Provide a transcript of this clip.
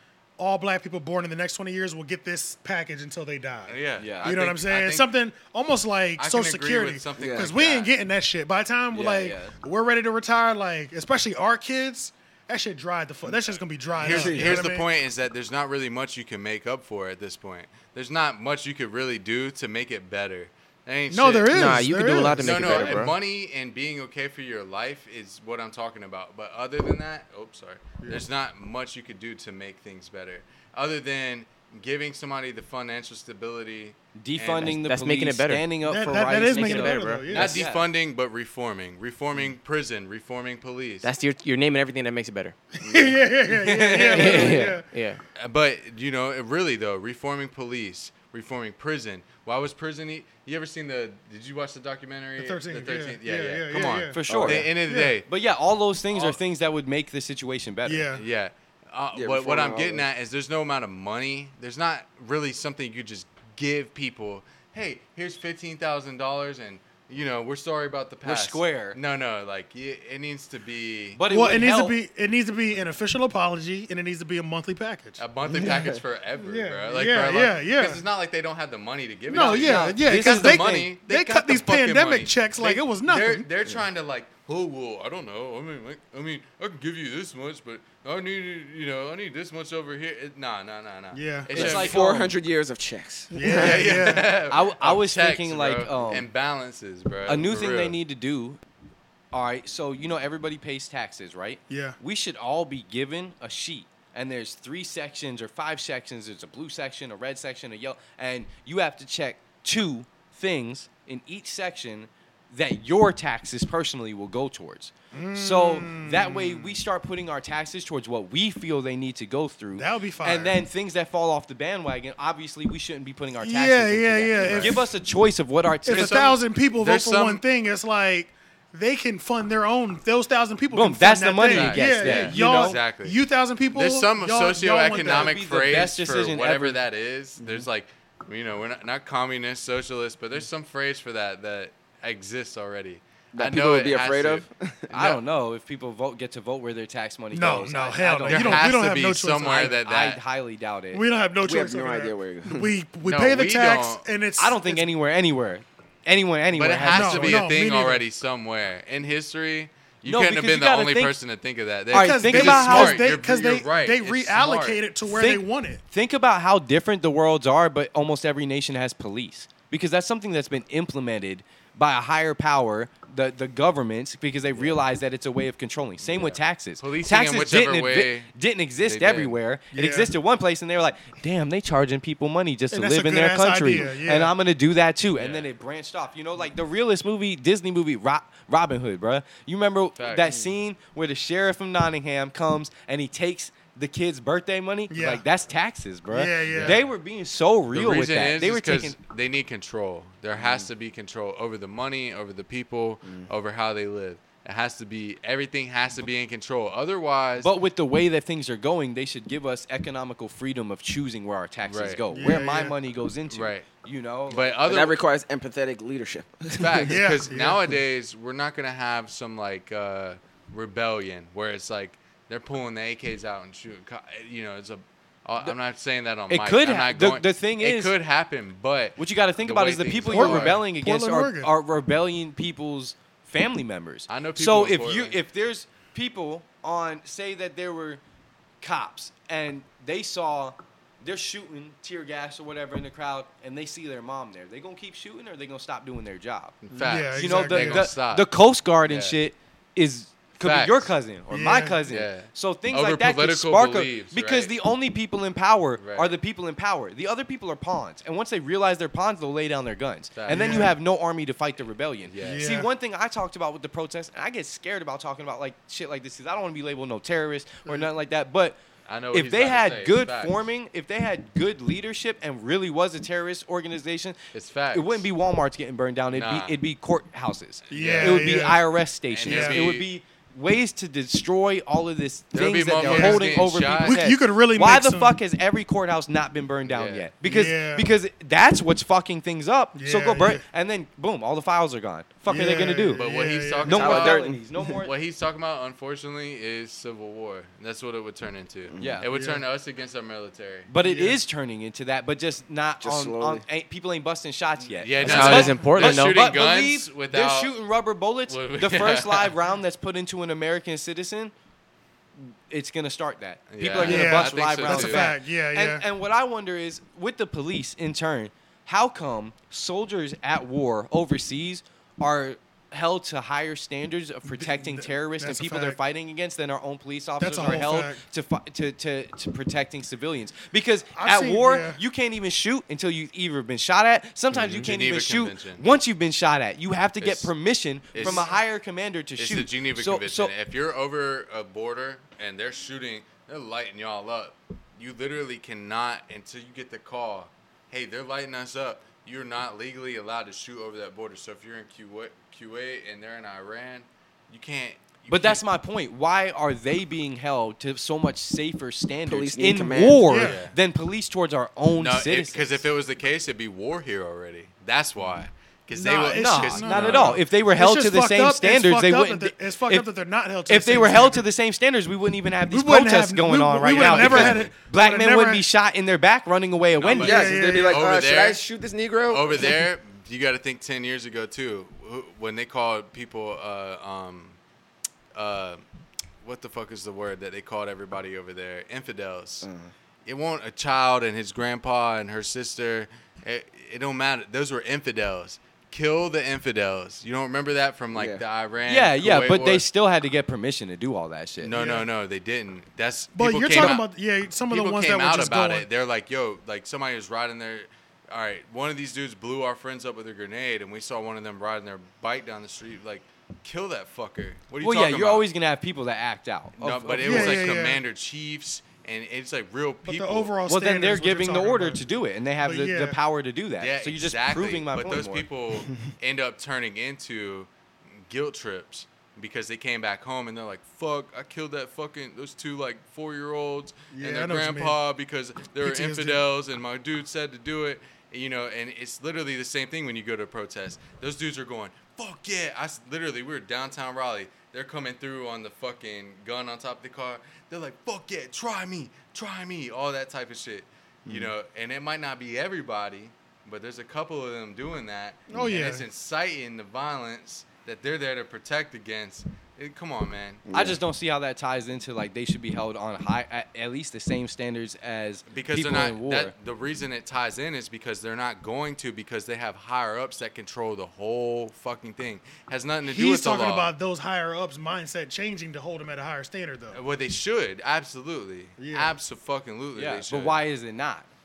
all black people born in the next 20 years will get this package until they die. Yeah. Yeah, You I know what I'm saying? Something almost like I can Social agree with Security, something like we that. ain't getting that shit. By the time Yeah, like yeah. we're ready to retire, like especially our kids, that shit dried the fuck. That shit's gonna be dried. Here's, up, you know here's what the I mean? point is that there's not really much you can make up for at this point. There's not much you could really do to make it better. There ain't No, shit. there is. Nah, you there can do a is. lot to No, make no, it better, bro. and money and being okay for your life is what I'm talking about. But other than that, oh, sorry, there's not much you could do to make things better, other than giving somebody the financial stability, and- Defunding the That's police, making it better. standing up That- for that- rights, that is making making it it better, better, though, bro. yeah. not Yeah. defunding, but reforming, reforming prison, reforming police. That's your you're naming everything that makes it better. yeah, yeah. But you know, it really though, reforming police, reforming prison. Why was prison? E- you ever seen the? Did you watch the documentary? The 13th, yeah, Yeah, yeah, yeah. yeah, Come yeah, on. yeah. for sure. At the end of the Yeah. day, But yeah, all those things All- are things that would make the situation better. yeah. yeah. yeah. Uh, Yeah, what, what reforming I'm all getting that. at is there's no amount of money. There's not really something you just give people. Hey, here's fifteen thousand dollars and you know, we're sorry about the past. square. No, no, like it, it needs to be But it, well, would it needs to help. be it needs to be an official apology, and it needs to be a monthly package. a monthly package forever, Yeah, bro. Like, yeah, bro, yeah, yeah. Because it's not like they don't have the money to give. it No, to you. yeah, yeah, They 'cause got the they- money. they cut got the these fucking pandemic money. checks like They- it was They're, nothing. they're trying to like, oh well, I don't know. I mean, like, I mean, I can give you this much, but I need, you know, I need this much over here. It, nah, nah, nah, nah. Yeah. it's, It's just like- um, like 400 years of checks. yeah, yeah. I, w- I was checks, thinking bro, like um, and balances, bro. a new for thing they real. need to do. All right, so you know everybody pays taxes, right? Yeah. We should all be given a sheet, and there's three sections or five sections. There's a blue section, a red section, a yellow, and you have to check two things in each section that your taxes personally will go towards. So that way Mm. we start putting our taxes towards what we feel they need to go through. That would be fire. And then things that fall off the bandwagon, obviously we shouldn't be putting our taxes. Yeah, into yeah, that. yeah. If- Give us a choice of what our If a taxes. thousand people vote there's for some- one thing, it's like they can fund their own. Those thousand people. Boom, can fund that's that the money thing. it gets Yeah, there, yeah. you Y'all, know? Exactly. You thousand people. There's some y'all- y'all want that. socioeconomic be the best phrase for decision ever. whatever Mm-hmm. that is. There's like, you know, we're not, not communist, socialist, but there's some phrase for that that exists already. That I people know would it be has afraid to- of? I don't know if people vote get to vote where their tax money No, goes. no, I- I hell no. don't You There know. don't- we has to have be no choice. somewhere I, that I that. highly doubt it. We don't have no We have choice. no over idea that. where you're going. We we No, pay the we tax, don't. and it's. I don't think it's- anywhere, anywhere, anywhere, anywhere. But it has No, to be no, a me thing neither. already somewhere in history. You No, couldn't because have been you the gotta only think- person to think of that. They, All right, because think they about how- because You're- they because you're they, right. they It's reallocate smart. it to where think, they want it. Think about how different the worlds are, but almost every nation has police because that's something that's been implemented by a higher power, the the governments, because they realize that it's a way of controlling. Same with taxes. Policing in taxes whichever didn't, way didn't exist they did. everywhere. Yeah. It existed one place, and they were like, "Damn, they charging people money just And to that's a live in their good-ass country, idea, yeah. and I'm gonna do that too." And Yeah. then it branched off. You know, like the realest movie, Disney movie, Ro- Robin Hood, bruh. You remember Facts. that scene where the sheriff from Nottingham comes and he takes the kid's birthday money? Yeah. Like that's taxes, bro. Yeah, yeah. They were being so the real with reason that. is they were because taking. Mm. they need control. There has to be control over the money, over the people, over how they live. It has to be everything has to be in control. Otherwise, But with the way that things are going, they should give us economical freedom of choosing where our taxes Right. go, Yeah, where my yeah. money goes into. Right. You know. but But that other requires empathetic leadership. facts Yeah, because yeah. nowadays we're not gonna have some like uh, rebellion where it's like they're pulling the AKs out and shooting. co- You know, it's a. uh, I'm not saying that on It mic. could I'm ha- not the- going- the thing it is- could happen, but what you got to think the about way is the things people are- you're rebelling against Portland, Oregon. are, are rebellion people's family members. I know people So in if you Portland. if there's people on say that there were cops and they saw they're shooting tear gas or whatever in the crowd and they see their mom there, they gonna keep shooting or they gonna stop doing their job? Facts. Yeah, you know Exactly. the, They gonna the, stop. the coast guard and Yeah. shit is could Facts. be your cousin or my Yeah. cousin Yeah. so things Over like that could political spark beliefs, a, because right. the only people in power Right. are the people in power the other people are pawns and once they realize they're pawns they'll lay down their guns Facts. and then you Yeah. have no army to fight the rebellion Yeah. Yeah. see one thing i talked about with the protests and i get scared about talking about like shit like this because i don't want to be labeled no terrorist or nothing like that but Mm-hmm. I know what if he's they about to had say. It's good facts. forming, if they had good leadership and really was a terrorist organization, It's facts. it wouldn't be Walmart's getting burned down. It'd Nah. be it'd be courthouses. Yeah, it would be yeah. IRS stations. And it'd It would be- be ways to destroy all of this There'd things be that they're motherfuckers holding getting over shot. people's We- heads. you could really Why make the some- fuck has every courthouse not been burned down Yeah. yet? Because Yeah. because that's what's fucking things up. so Yeah, go burn yeah. and then boom, all the files are gone. Fuck are they Yeah, gonna do? But what Yeah, he's yeah. talking no more about, felonies, no more what he's talking about, unfortunately, is civil war. That's what it would turn into. Yeah. it would Yeah. turn us against our military. But it is Yeah. turning into that, but just not Just on. on slowly. ain't, people ain't busting shots yet. Yeah, That's no, how it is but- in Portland, they're though. Shooting But guns believe they're without. shooting rubber bullets. With- the first live round that's put into an American citizen, it's gonna start that. Yeah. People are gonna Yeah, I bust think live so, rounds. too. That's a back. fact. Yeah, And, yeah. and what I wonder is with the police in turn, how come soldiers at war overseas are held to higher standards of protecting th- terrorists and that's a people they're fact. fighting against than our own police That's officers a are whole held fact. to, fi- to to to protecting civilians because I've at seen- war yeah. you can't even shoot until you've either been shot at sometimes you can't Mm-hmm. Geneva even shoot Convention. once you've been shot at, you have to get It's- permission it's- from a higher commander to It's shoot. the Geneva So- Convention. so- if you're over a border and they're shooting, they're lighting y'all up. You literally cannot until you get the call. Hey, they're lighting us up. You're not legally allowed to shoot over that border. So if you're in Kuwait, Kuwait and they're in Iran, you can't. you but that's can't- my point. Why are they being held to so much safer standards Police need in command. war Yeah. than police towards our own No, citizens? because if it was the case, it'd be war here already. That's why. because Nah, they would. it's Nah, just- not no, at no, all. no. If they were It's held just to the fucked same up- it's standards, fucked they up wouldn't. that they're- it's fucked if, up that they're not held to the If they same were held to standard. the same standards, we wouldn't even have We these wouldn't protests have- going we- on we right would've now. never because had it. Black Would've men never wouldn't had- be shot in their back running away at Wendy's. Yes, yeah, they'd be yeah. like, Over uh, should there. I shoot this Negro? over there, you got to think ten years ago too, wh- when they called people, uh, um, uh, what the fuck is the word that they called everybody over there? Infidels. It won't a child and his grandpa and her sister. It, it don't matter. Those were infidels. Kill the infidels. You don't remember that from like Yeah. the Iran. Yeah, yeah, Kuwait but they war? still had to get permission to do all that shit. No, no, no, they didn't. That's But people you're came talking out- about yeah, some of people the ones came that were out just about going. it. They're like, yo, like somebody was riding their. All right, one of these dudes blew our friends up with a grenade, and we saw one of them riding their bike down the street. Like, kill that fucker. What are you Well, talking yeah, you're about? always gonna have people that act out. No, Of- but of it Yeah, was like yeah, yeah. commander chiefs, and it's like real But people. the overall Well, standard then they're is what you're giving the talking order about. to do it, and they have But the, yeah. the power to do that. Yeah, so you're just exactly. proving my but point. those more. people end up turning into guilt trips because they came back home and they're like, "Fuck, I killed that fucking those two like four year olds Yeah, and I their know what you mean. grandpa because they were PTSD. infidels, and my dude said to do it." You know, and it's literally the same thing when you go to a protest. Those dudes are going, "Fuck yeah!" I s- literally we were downtown Raleigh. They're coming through on the fucking gun on top of the car. They're like, "Fuck yeah, try me, try me," all that type of shit. Mm. You know, and it might not be everybody, but there's a couple of them doing that. Oh, and yeah. it's inciting the violence that they're there to protect against. It, come on, man. I just don't see how that ties into like they should be held on high at, at least the same standards as Because people they're in not. war. That, the reason it ties in is because they're not going to because they have higher ups that control the whole fucking thing. Has nothing to do He's with the law. talking about those higher ups mindset changing to hold them at a higher standard though. Well, they should absolutely, Yeah. absolutely. yeah, they should. but why is it not?